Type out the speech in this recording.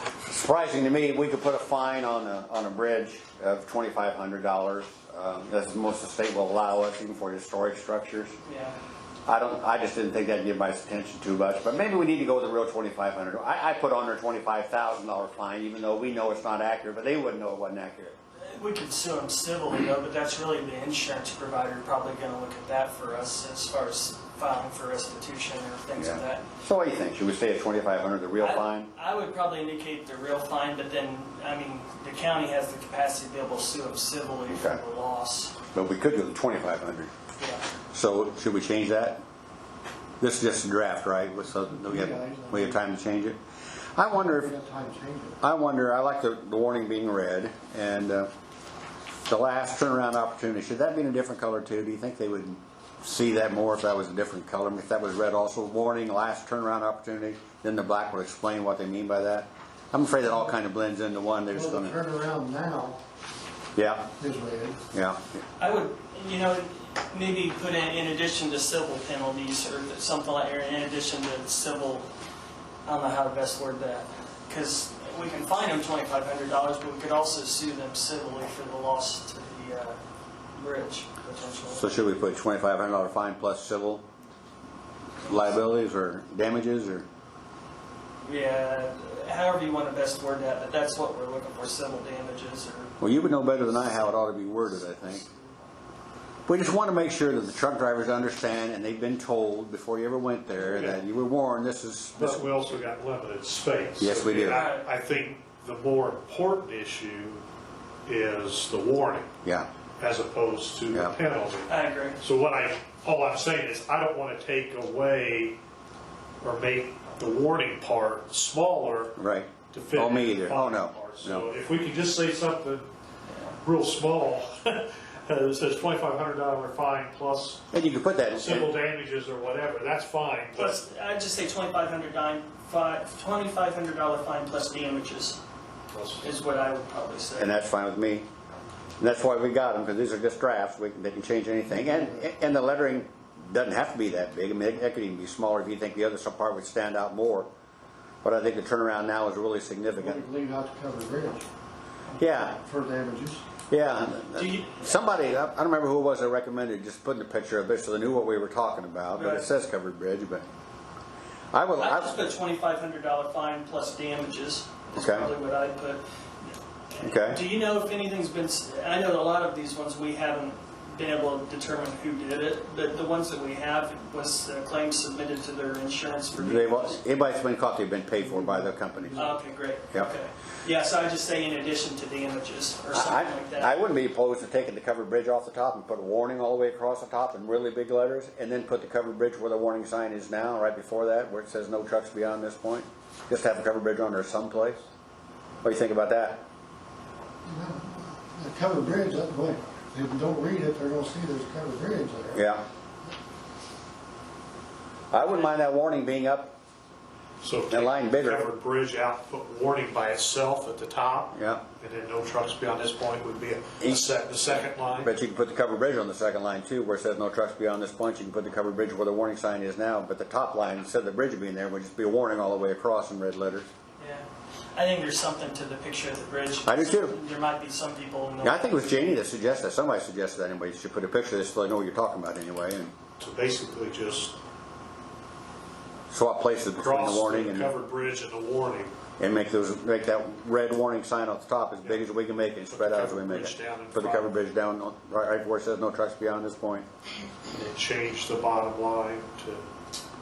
Surprising to me, we could put a fine on a, on a bridge of twenty-five hundred dollars. Um, That's the most the state will allow us, even for historic structures. yeah, I don't, I just didn't think that'd give my attention too much, but maybe we need to go with the real twenty-five hundred. I, I put on there twenty-five thousand dollar fine, even though we know it's not accurate, but they wouldn't know it wasn't accurate. we could sue them civilly though, but that's really the insurance provider probably gonna look at that for us as far as filing for restitution or things of that. So what do you think? Should we stay at twenty-five hundred, the real I- fine? I would probably indicate the real fine, but then, I mean, the county has the capacity to be able to sue them civilly for Okay. the loss. But we could do the twenty-five hundred. Yeah. So should we change that? This is just a draft, right? So do we Yeah. have, we have time to change it? I wonder if, We have time to change it. I wonder, I like the, the warning being red, and uh, the last turnaround opportunity, should that be in a different color too? Do you think they would see that more if that was a different color? If that was red also, warning, last turnaround opportunity, then the black will explain what they mean by that? I'm afraid that all kind of blends into one, they're just Well, the gonna, turnaround now yeah, is red. yeah. I would, you know, maybe put in, in addition to civil penalties or something like, or in addition to civil, I don't know how to best word that. Because we can fine them twenty-five hundred dollars, but we could also sue them civilly for the loss to the, uh, bridge So potentially. should we put twenty-five hundred dollar fine plus civil liabilities or damages or? Yeah, however you want to best word that, but that's what we're looking for, civil damages or, Well, you would know better than I how it ought to be worded, I think. We just want to make sure that the truck drivers understand, and they've been told before you ever went there, that you were warned, this is, this- But we also got limited space. Yes, we do. I, I think the more important issue is the warning yeah, as opposed to the Yeah. penalty. I agree. So what I, all I'm saying is I don't want to take away or make the warning part smaller right. to fit. Oh, in me the either, fine oh, no, part. So no. if we could just say something real small, that says $2,500 fine plus And you could put that, civil in- damages or whatever, that's fine. But Plus, I'd just say twenty-five hundred dime, five, twenty-five hundred dollar fine plus damages plus- is what I would probably say. and that's fine with me. And that's why we got them, because these are just drafts, we can, they can change anything, and, and the lettering doesn't have to be that big, I mean, it- it could even be smaller if you think the other some part would stand out more. But I think the turnaround now is really We significant, could leave out the covered bridge yeah. for damages. Yeah, Do you- somebody, I I don't remember who it was that recommended just putting a picture of it so they knew what we were talking about, but it Right. says covered bridge, but I will, I just put a I, twenty-five hundred dollar fine plus damages. Is Okay. probably what I'd put. Do okay, you know if anything's been, s- I know a lot of these ones we haven't been able to determine who did it, but the ones that we have was the claim submitted to their insurance for. they, wa- damages. anybody's been caught, they've been paid for by the company. I, Okay, great. Yeah. Okay. Yeah, so I just say in addition to damages or something like I that. wouldn't be opposed to taking the covered bridge off the top and put a warning all the way across the top in really big letters, and then put the covered bridge where the warning sign is now, right before that, where it says no trucks beyond this point, just have a covered bridge on there someplace. What do you think about that? The covered bridge, that's what, if you don't read it, they're gonna see there's a covered bridge there. Yeah. I wouldn't mind that warning being up So That line bigger. Covered bridge out, put warning by itself at the top. Yeah. And then no trucks beyond this point would be a- a Each- sec, the second line. But you can put the covered bridge on the second line too, where it says no trucks beyond this point, you can put the covered bridge where the warning sign is now, but the top line, instead of the bridge being there, would just be a warning all the way across in red letters. Yeah. I think there's something to the picture of the bridge. I do too. There might be some people in the. Yeah, I think it was Janie that suggested, that. somebody suggested that anyway, you should put a picture of this so they know what you're talking about anyway, and So basically just swap places between the cross warning the and, covered bridge and the warning. and make those, make that red warning sign on the top as big as we can make it, and spread out as we covered make bridge it. down in Put the front. covered bridge down, on- right right where it says no trucks beyond this point, And change the bottom line to.